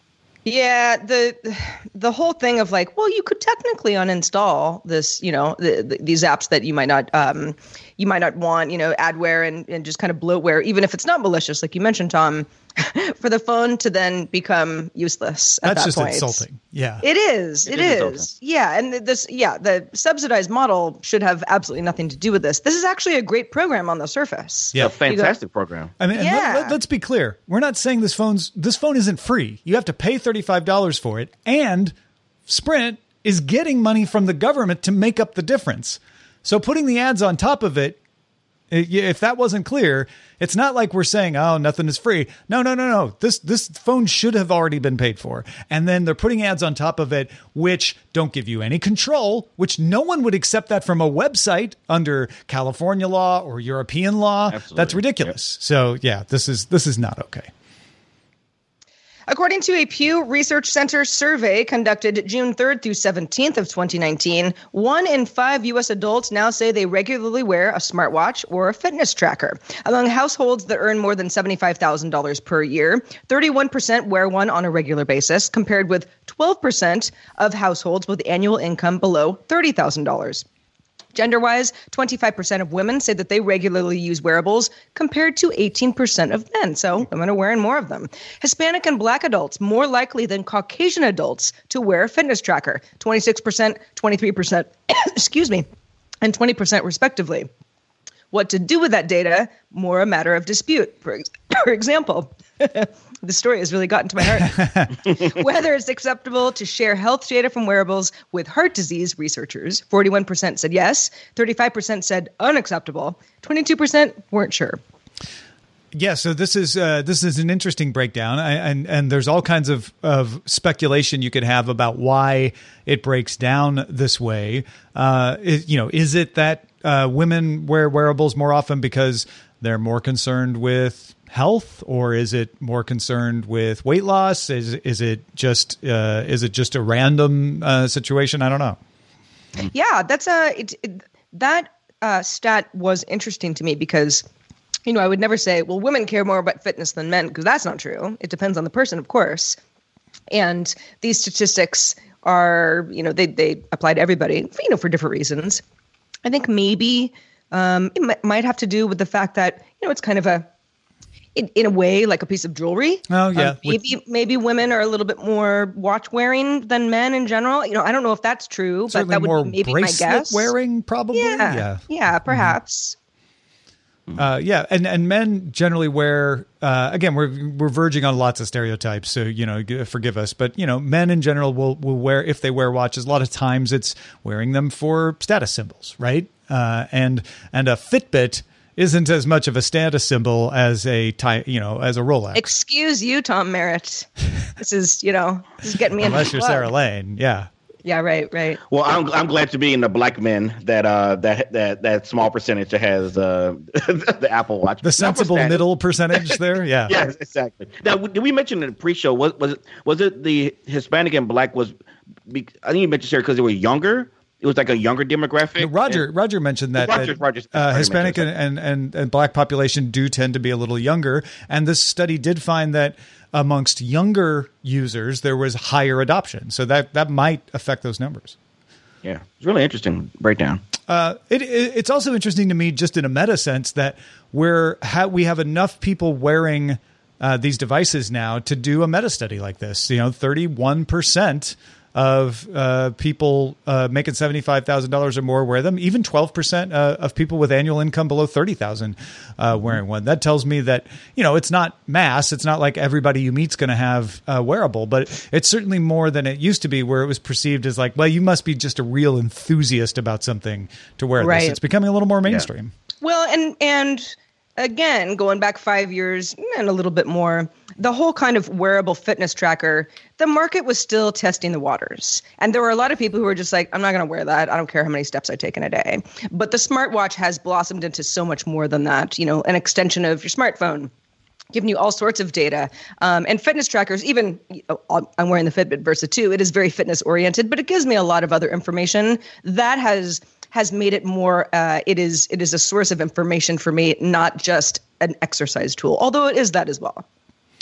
Yeah, the the whole thing of like, well, you could technically uninstall this, you know, the, the, these apps that you might not um, you might not want, you know, adware and, and just kind of bloatware, even if it's not malicious, like you mentioned, Tom, for the phone to then become useless. At That's that just point. insulting. Yeah. It is. It It is is. Yeah, and this. Yeah, the subsidized model should have absolutely nothing to do with this. This is actually a great program on the surface. Yeah. A fantastic program. I mean, and Yeah. let, us be clear. We're not saying this phone's this phone isn't free. You have to pay thirty five dollars for it, and Sprint is getting money from the government to make up the difference. So putting the ads on top of it, if that wasn't clear, it's not like we're saying, "Oh, nothing is free." No, no, no, no. This this phone should have already been paid for, and then they're putting ads on top of it, which don't give you any control. Which no one would accept that from a website under California law or European law. Absolutely. That's ridiculous. So yeah, this is this is not okay. According to a Pew Research Center survey conducted June 3rd through 17th of 2019, one in five U.S. adults now say they regularly wear a smartwatch or a fitness tracker. Among households that earn more than $75,000 per year, 31% wear one on a regular basis, compared with 12% of households with annual income below $30,000. Gender wise, 25% of women say that they regularly use wearables compared to 18% of men. So women are wearing more of them. Hispanic and black adults more likely than Caucasian adults to wear a fitness tracker 26%, 23%, excuse me, and 20% respectively. What to do with that data, more a matter of dispute. For, ex- for example, the story has really gotten to my heart. Whether it's acceptable to share health data from wearables with heart disease researchers, 41% said yes, 35% said unacceptable, 22% weren't sure. Yeah, so this is uh, this is an interesting breakdown, I, and and there's all kinds of of speculation you could have about why it breaks down this way. Uh, is, you know, is it that uh, women wear wearables more often because they're more concerned with health, or is it more concerned with weight loss? Is is it just uh, is it just a random uh, situation? I don't know. Yeah, that's a it, it, that uh, stat was interesting to me because you know I would never say well women care more about fitness than men because that's not true. It depends on the person, of course, and these statistics are you know they they apply to everybody you know for different reasons. I think maybe um, it m- might have to do with the fact that you know it's kind of a in, in a way like a piece of jewelry. Oh yeah, Um, maybe maybe women are a little bit more watch wearing than men in general. You know, I don't know if that's true, but certainly that would be maybe my guess. wearing, probably. yeah, yeah. yeah, perhaps. Uh, yeah, and and men generally wear. Uh, again, we're we're verging on lots of stereotypes, so you know, g- forgive us. But you know, men in general will will wear if they wear watches. A lot of times, it's wearing them for status symbols, right? Uh, and and a Fitbit isn't as much of a status symbol as a ti- you know as a Rolex, Excuse you, Tom Merritt. this is you know this is getting me into unless the you're club. Sarah Lane. Yeah, Yeah, right, right. Well, I'm I'm glad to be in the black men that uh that that that small percentage that has uh the Apple Watch. the sensible status. middle percentage there. Yeah, Yes, exactly. Now, did we mention in the pre-show was was it was it the Hispanic and black was? be- I think you mentioned here because they were younger. It was like a younger demographic. Roger And- Roger mentioned that, that, uh, Hispanic and, and, and, and black population do tend to be a little younger, and this study did find that amongst younger users there was higher adoption, so that that might affect those numbers. yeah, it's really interesting breakdown. Uh, it, it, it's also interesting to me, just in a meta sense, that we're ha- we have enough people wearing uh, these devices now to do a meta study like this. You know, thirty one percent of uh, people uh, making seventy five thousand dollars or more wear them. Even twelve percent uh, of people with annual income below thirty thousand uh, wearing one. That tells me that you know it's not mass. It's not like everybody you meet's going to have a wearable, but it's certainly more than it used to be, where it was perceived as like, well, you must be just a real enthusiast about something to wear Right. this. It's becoming a little more mainstream. Well, and and again, going back five years and a little bit more, the whole kind of wearable fitness tracker, the market was still testing the waters, and there were a lot of people who were just like, "I'm not going to wear that. I don't care how many steps I take in a day." But the smartwatch has blossomed into so much more than that. You know, an extension of your smartphone giving you all sorts of data um, and fitness trackers even oh, i'm wearing the fitbit versa 2 it is very fitness oriented but it gives me a lot of other information that has has made it more uh, it is it is a source of information for me not just an exercise tool although it is that as well